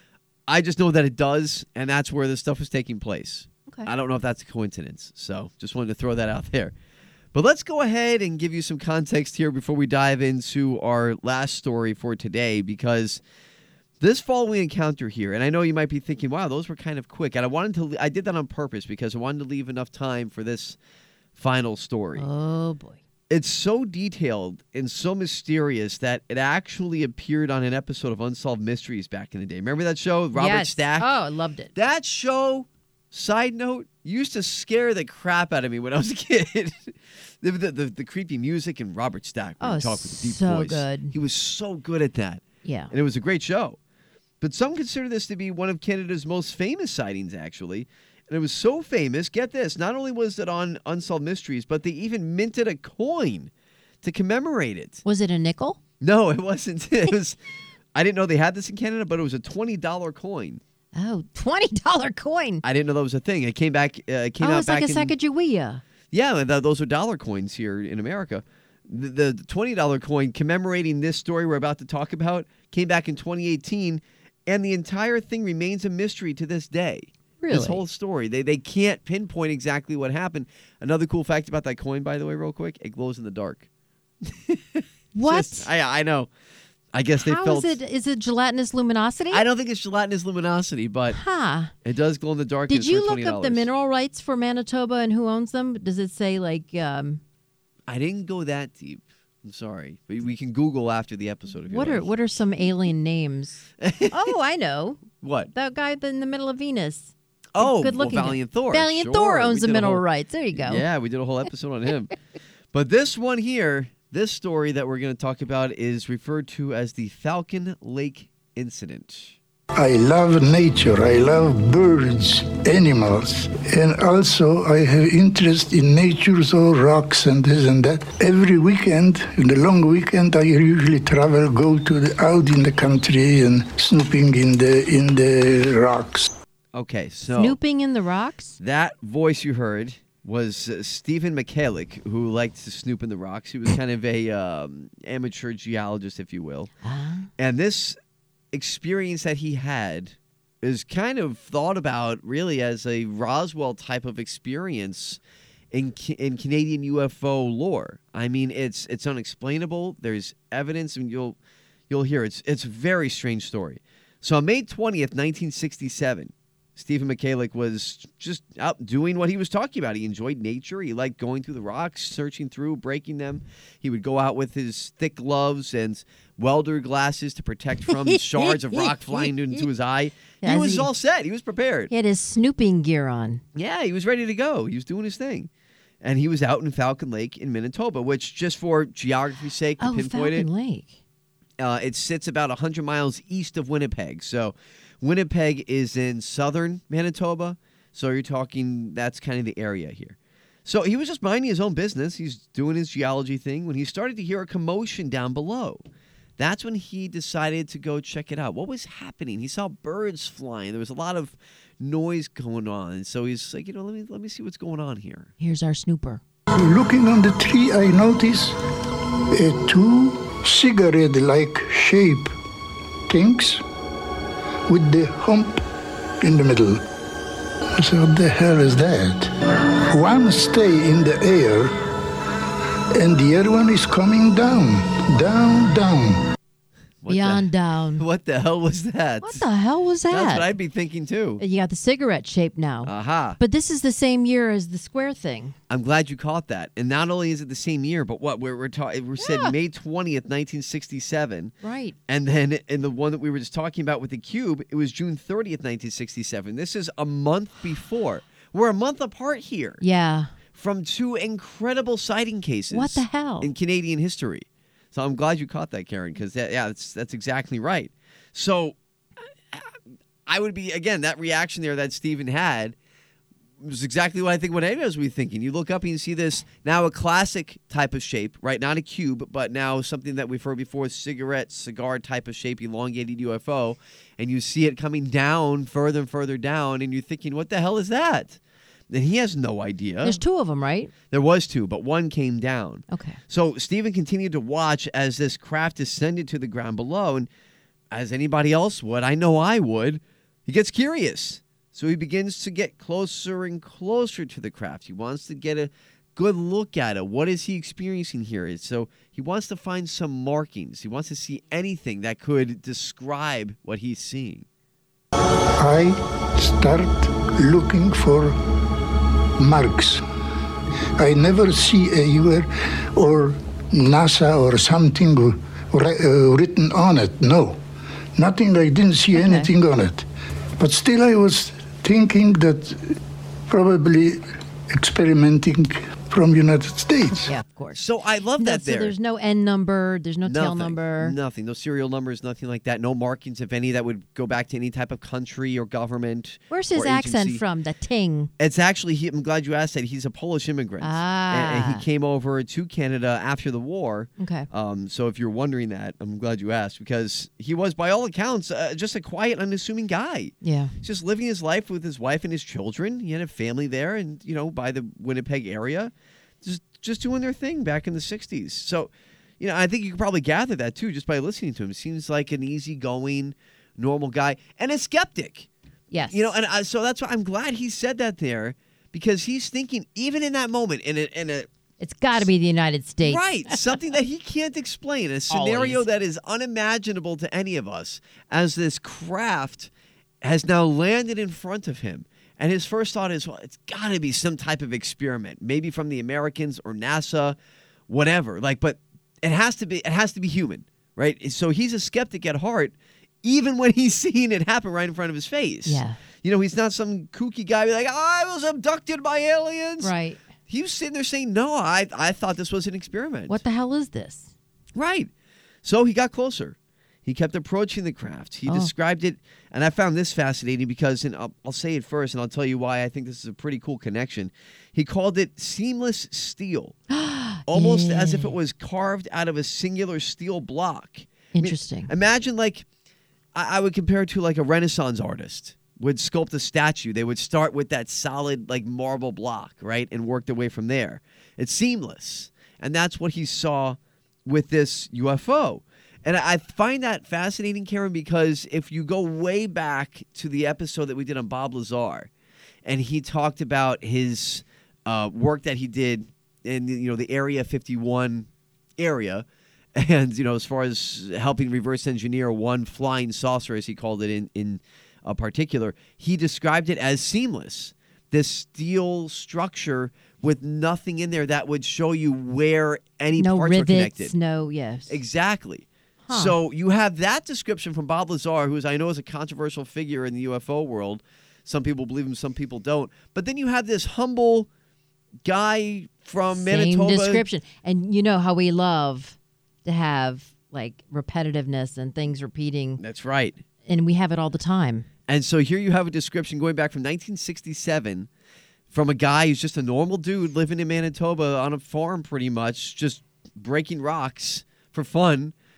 I just know that it does, and that's where this stuff is taking place. Okay. I don't know if that's a coincidence. So just wanted to throw that out there. But let's go ahead and give you some context here before we dive into our last story for today, because this following encounter here, and I know you might be thinking, "Wow, those were kind of quick," and I wanted to. I did that on purpose because I wanted to leave enough time for this final story Oh boy! it's so detailed and so mysterious that it actually appeared on an episode of Unsolved Mysteries back in the day. Remember that show, Robert yes. Stack? Oh, I loved it. That show, side note, used to scare the crap out of me when I was a kid. the, the, the, the creepy music and Robert Stack. when he Oh, talked with a deep so voice. good. He was so good at that, Yeah. and it was a great show. But some consider this to be one of Canada's most famous sightings, actually. And it was so famous, get this, not only was it on Unsolved Mysteries, but they even minted a coin to commemorate it. Was it a nickel? No, it wasn't. It was, I didn't know they had this in Canada, but it was a $20 coin. Oh, twenty dollar coin. I didn't know that was a thing. It came back. Uh, it came oh, out it's back like a in, Sacagawea. Yeah, th- those are dollar coins here in America. the, the $20 coin commemorating this story we're about to talk about came back in 2018, and the entire thing remains a mystery to this day. Really? This whole story. They, they can't pinpoint exactly what happened. Another cool fact about that coin, by the way, real quick it glows in the dark. What? Just- I, I know. I guess they How is felt. it? Is it gelatinous luminosity? I don't think it's gelatinous luminosity, but Huh. it does glow in the dark. and Did it's you for look up the $20. mineral rights for Manitoba and who owns them? Does it say like um, I didn't go that deep. I'm sorry. But we can Google after the episode. If you what are like. what are some alien names? oh, I know What? that guy in the middle of Venus. Oh, Good well, looking. guy. Valiant Thor. Valiant Sure. Thor We owns the did a mineral whole- rights. There you go. Yeah, we did a whole episode on him. but this one here, this story that we're going to talk about is referred to as the Falcon Lake incident. I love nature, I love birds, animals, and also I have interest in nature, so rocks and this and that. Every weekend, in the long weekend, I usually travel, go to the, out in the country and snooping in the in the rocks. Okay, so Snooping in the rocks. that voice you heard was uh, Stephen Michalik, who liked to snoop in the rocks. He was kind of a um, amateur geologist, if you will. And this experience that he had is kind of thought about really as a Roswell type of experience in ca- in Canadian UFO lore. I mean, it's it's unexplainable. There's evidence, and you'll you'll hear it's it's a very strange story. So on May twentieth, nineteen sixty seven. Stephen Michalik was just out doing what he was talking about. He enjoyed nature. He liked going through the rocks, searching through, breaking them. He would go out with his thick gloves and welder glasses to protect from shards of rock flying into his eye. He As was he- all set. He was prepared. He had his snooping gear on. Yeah, he was ready to go. He was doing his thing. And he was out in Falcon Lake in Manitoba, which, just for geography's sake, to Oh, pinpoint Falcon it, Lake. uh, it sits about 100 miles east of Winnipeg. So Winnipeg is in southern Manitoba. So you're talking, that's kind of the area here. So he was just minding his own business. He's doing his geology thing when he started to hear a commotion down below. That's when he decided to go check it out. What was happening? He saw birds flying. There was a lot of noise going on. So he's like, you know, let me let me see what's going on here. Here's our snooper. Looking on the tree, I notice uh, two cigarette-like shape things with the hump in the middle. I said, what the hell is that? One stay in the air, and the other one is coming down, down, down. What the- Beyond down. what the hell was that? What the hell was that? That's what Uh. I'd be thinking too. You got the cigarette shape now. Aha. but this is the same year as the square thing. I'm glad you caught that. And not only is it the same year, but what we're we're talking we said May 20th, 1967. Right. And then in the one that we were just talking about with the cube, it was June 30th, 1967. This is a month before. We're a month apart here Yeah. from two incredible sighting cases. What the hell? In Canadian history. So I'm glad you caught that, Karen, because that, yeah, that's that's exactly right. So uh, I would be again that reaction there that Stephen had was exactly what I think what any of us would be thinking. You look up and you see this now a classic type of shape, right? Not a cube, but now something that we've heard before, cigarette, cigar type of shape, elongated UFO, and you see it coming down further and further down, and you're thinking, what the hell is that? Then he has no idea. There's two of them, right? There was two, but one came down. Okay. So Stephen continued to watch as this craft descended to the ground below, and as anybody else would, I know I would, he gets curious. So he begins to get closer and closer to the craft. He wants to get a good look at it. What is he experiencing here? So he wants to find some markings. He wants to see anything that could describe what he's seeing. I start looking for marks. I never see anywhere or NASA or something wri- uh, written on it. No, nothing. I didn't see anything on it. But still, I was thinking that probably experimenting from United States. Yeah, of course. So I love that so there. there's no N number, there's no tail number. Nothing. No serial numbers, nothing like that. No markings of any that would go back to any type of country or government. Where's his or accent agency. from? The ting. It's actually, he, I'm glad you asked that. He's a Polish immigrant. And, and Ah. he came over to Canada after the war. Okay. Um, so if you're wondering that, I'm glad you asked because he was, by all accounts, uh, just a quiet, unassuming guy. Yeah. He's just living his life with his wife and his children. He had a family there and, you know, by the Winnipeg area. Just just doing their thing back in the 60s. So, you know, I think you could probably gather that too just by listening to him. Seems like an easygoing, normal guy and a skeptic. Yes. You know, and I, so that's why I'm glad he said that there because he's thinking even in that moment in a, in a it's got to be the United States. right something that he can't explain, a scenario Always. that is unimaginable to any of us as this craft has now landed in front of him. And his first thought is, well, it's got to be some type of experiment, maybe from the Americans or NASA, whatever. Like, but it has to be it has to be human, right? So he's a skeptic at heart even when he's seeing it happen right in front of his face. Yeah. You know, he's not some kooky guy like, I was abducted by aliens. Right. He was sitting there saying, No, I, I thought this was an experiment. What the hell is this? Right. So he got closer. He kept approaching the craft. He Oh. described it, and I found this fascinating because, and I'll, I'll say it first, and I'll tell you why I think this is a pretty cool connection. He called it seamless steel, almost as if it was carved out of a singular steel block. I mean, Interesting. imagine like I, I would compare it to like a Renaissance artist would sculpt a statue. They would start with that solid like marble block, right, and work their way from there. It's seamless, and that's what he saw with this UFO. And I I find that fascinating, Karen, because if you go way back to the episode that we did on Bob Lazar, and he talked about his uh, work that he did in you know the Area 51 area, and you know as far as helping reverse engineer one flying saucer as he called it in in uh, particular, he described it as seamless. This steel structure with nothing in there that would show you where any No parts were connected. rivets. No. Yes. Exactly. So you have that description from Bob Lazar, who, as I know, is a controversial figure in the UFO world. Some people believe him, some people don't. But then you have this humble guy from Manitoba. Same description. And you know how we love to have like repetitiveness and things repeating, That's right. and we have it all the time. And so here you have a description going back from 1967 from a guy who's just a normal dude living in Manitoba on a farm, pretty much, just breaking rocks for fun.